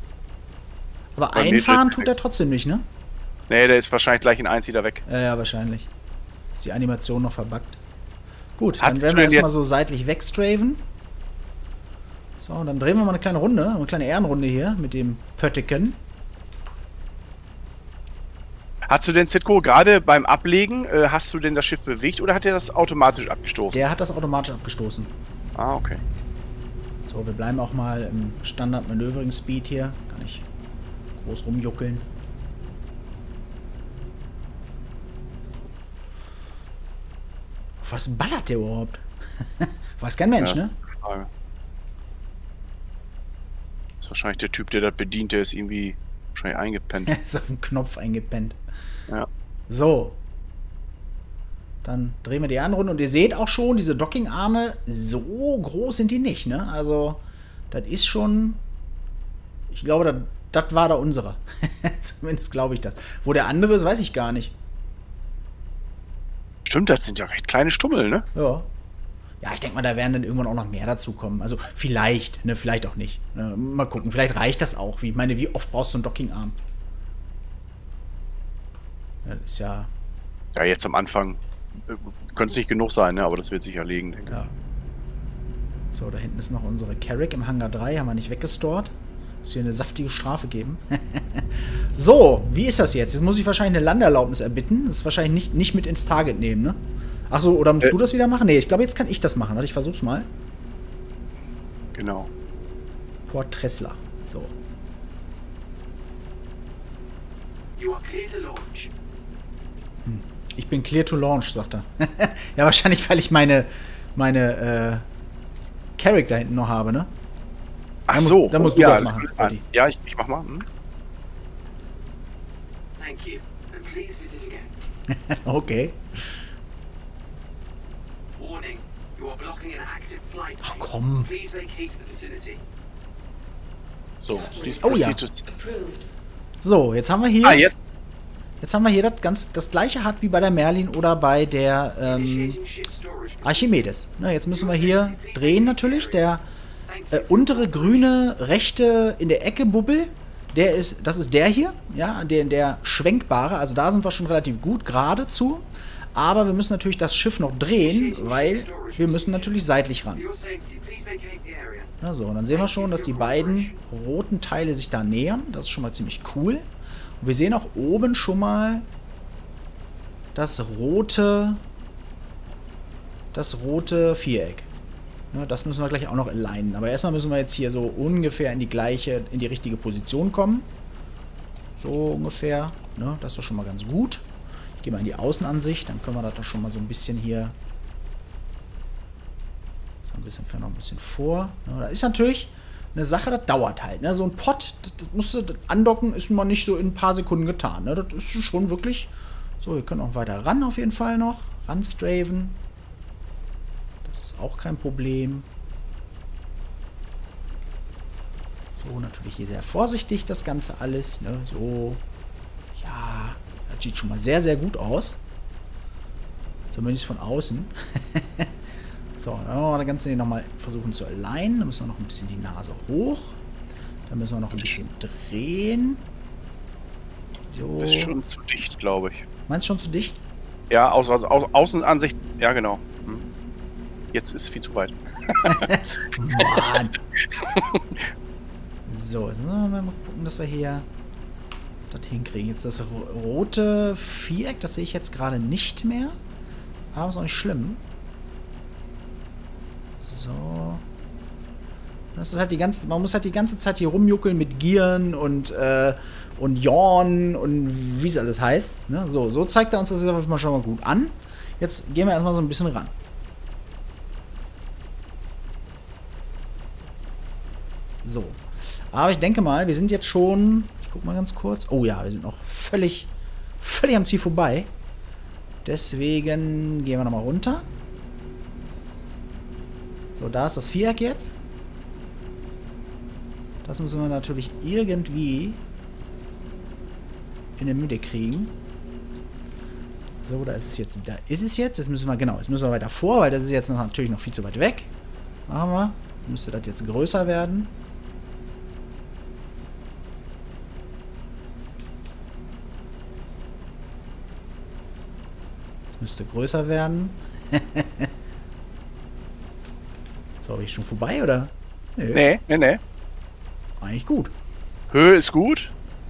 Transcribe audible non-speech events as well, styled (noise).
Aber Bei einfahren tut er trotzdem nicht, ne? Nee, der ist wahrscheinlich gleich in eins wieder weg. Ja, ja, wahrscheinlich. Ist die Animation noch verbuggt. Gut, dann Hattest werden du wir erstmal so seitlich wegstraven. So, und dann drehen wir mal eine kleine Runde, eine kleine Ehrenrunde hier mit dem Pötteken. Hast du denn, Zitko, gerade beim Ablegen, äh, hast du denn das Schiff bewegt oder hat er das automatisch abgestoßen? Der hat das automatisch abgestoßen. Ah, okay. So, wir bleiben auch mal im Standard Maneuvering Speed hier. Kann ich groß rumjuckeln. Auf was ballert der überhaupt? (laughs) Weiß kein Mensch, Ja. ne? Frage. Wahrscheinlich der Typ, der das bedient, der ist irgendwie wahrscheinlich eingepennt. (laughs) ist auf den Knopf eingepennt. ja. So. Dann drehen wir die andere Runde und ihr seht auch schon, diese Dockingarme, so groß sind die nicht, ne? Also, das ist schon. Ich glaube, das, war da unserer. (laughs) Zumindest glaube ich das. Wo der andere ist, weiß ich gar nicht. Stimmt, das sind ja recht kleine Stummel, ne? Ja. Ja, ich denke mal, da werden dann irgendwann auch noch mehr dazu kommen. Also, vielleicht, ne? Vielleicht auch nicht. Ne? Mal gucken, vielleicht reicht das auch. Wie, ich meine, wie oft brauchst du einen Dockingarm? Ja, das ist ja. Ja, jetzt am Anfang äh, könnte es nicht genug sein, ne? Aber das wird sich erlegen, denke ich. Ja. So, da hinten ist noch unsere Carrick im Hangar 3. Haben wir nicht weggestort. Muss hier eine saftige Strafe geben. (laughs) so, wie ist das jetzt? Jetzt muss ich wahrscheinlich eine Landeerlaubnis erbitten. Das ist wahrscheinlich nicht, nicht mit ins Target nehmen, ne? Achso, oder musst Äh. du das wieder machen? Nee, ich glaube, jetzt kann ich das machen. Warte, ich versuch's mal. Genau. Port Tressler. So. You are clear to launch. Ich bin clear to launch, sagt er. (laughs) ja, wahrscheinlich, weil ich meine, meine, äh, da hinten noch habe, ne? Ach Da musst- so. da musst du ja, das machen, Freddy. Ja, ich, ich mach mal. Hm? Thank you. And please visit again. (laughs) okay. Warning. You are blocking an active flight. Ach, lane. Komm. Please vacate the vicinity. So, Oh ja. So, jetzt haben wir hier. Ah, jetzt. Jetzt haben wir hier das, ganz, das gleiche hat wie bei der Merlin oder bei der ähm. Archimedes. Na, jetzt müssen wir hier drehen natürlich. Der äh, untere grüne rechte in der Ecke Bubbel, der ist, das ist der hier, ja, der, der schwenkbare. Also da sind wir schon relativ gut geradezu. Aber wir müssen natürlich das Schiff noch drehen, weil wir müssen natürlich seitlich ran. For your safety, please vacate the area. Ja, so, dann sehen wir schon, dass die beiden roten Teile sich da nähern. Das ist schon mal ziemlich cool. Und wir sehen auch oben schon mal das rote, das rote Viereck. Ne, das müssen wir gleich auch noch alignen. Aber erstmal müssen wir jetzt hier so ungefähr in die gleiche, in die richtige Position kommen. So ungefähr. Ne, das ist doch schon mal ganz gut. Ich gehe mal in die Außenansicht, dann können wir das doch schon mal so ein bisschen hier bisschen noch ein bisschen vor. Ja, da ist natürlich eine Sache, das dauert halt. Ne? So ein Pot, das, das musst du das andocken, ist mal nicht so in ein paar Sekunden getan. Ne? Das ist schon wirklich. So, wir können auch weiter ran auf jeden Fall noch. Ranstraven. Das ist auch kein Problem. So, natürlich hier sehr vorsichtig das Ganze alles. Ne? So. Ja, das sieht schon mal sehr, sehr gut aus. Zumindest von außen. (laughs) So, dann wollen wir das Ganze hier nochmal versuchen zu alignen. Dann müssen wir noch ein bisschen die Nase hoch. Dann müssen wir noch ein bisschen drehen. So. Ist schon zu dicht, glaube ich. Meinst du schon zu dicht? Ja, aus, aus, aus Außenansicht. Ja, genau. Hm. Jetzt ist viel zu weit. Mann. (laughs) so, jetzt müssen wir mal gucken, dass wir hier das hinkriegen. Jetzt das ro- rote Viereck, das sehe ich jetzt gerade nicht mehr. Aber ist auch nicht schlimm. So. Das ist halt die ganze, man muss halt die ganze Zeit hier rumjuckeln mit Gieren und, äh, und Jorn und wie es alles heißt. Ne? So, so zeigt er uns das jetzt mal schon mal gut an. Jetzt gehen wir erstmal so ein bisschen ran. So. Aber ich denke mal, wir sind jetzt schon. Ich guck mal ganz kurz. Oh ja, wir sind noch völlig, völlig am Ziel vorbei. Deswegen gehen wir nochmal runter. So, da ist das Viereck jetzt. Das müssen wir natürlich irgendwie in der Mitte kriegen. So, da ist es jetzt. Da ist es jetzt. Jetzt müssen wir, genau, jetzt müssen wir weiter vor, weil das ist jetzt natürlich noch viel zu weit weg. Machen wir. Müsste das jetzt größer werden. Das müsste größer werden. (laughs) bin ich schon vorbei, oder? Nö, Nee, nee, nee. Eigentlich gut. Höhe ist gut.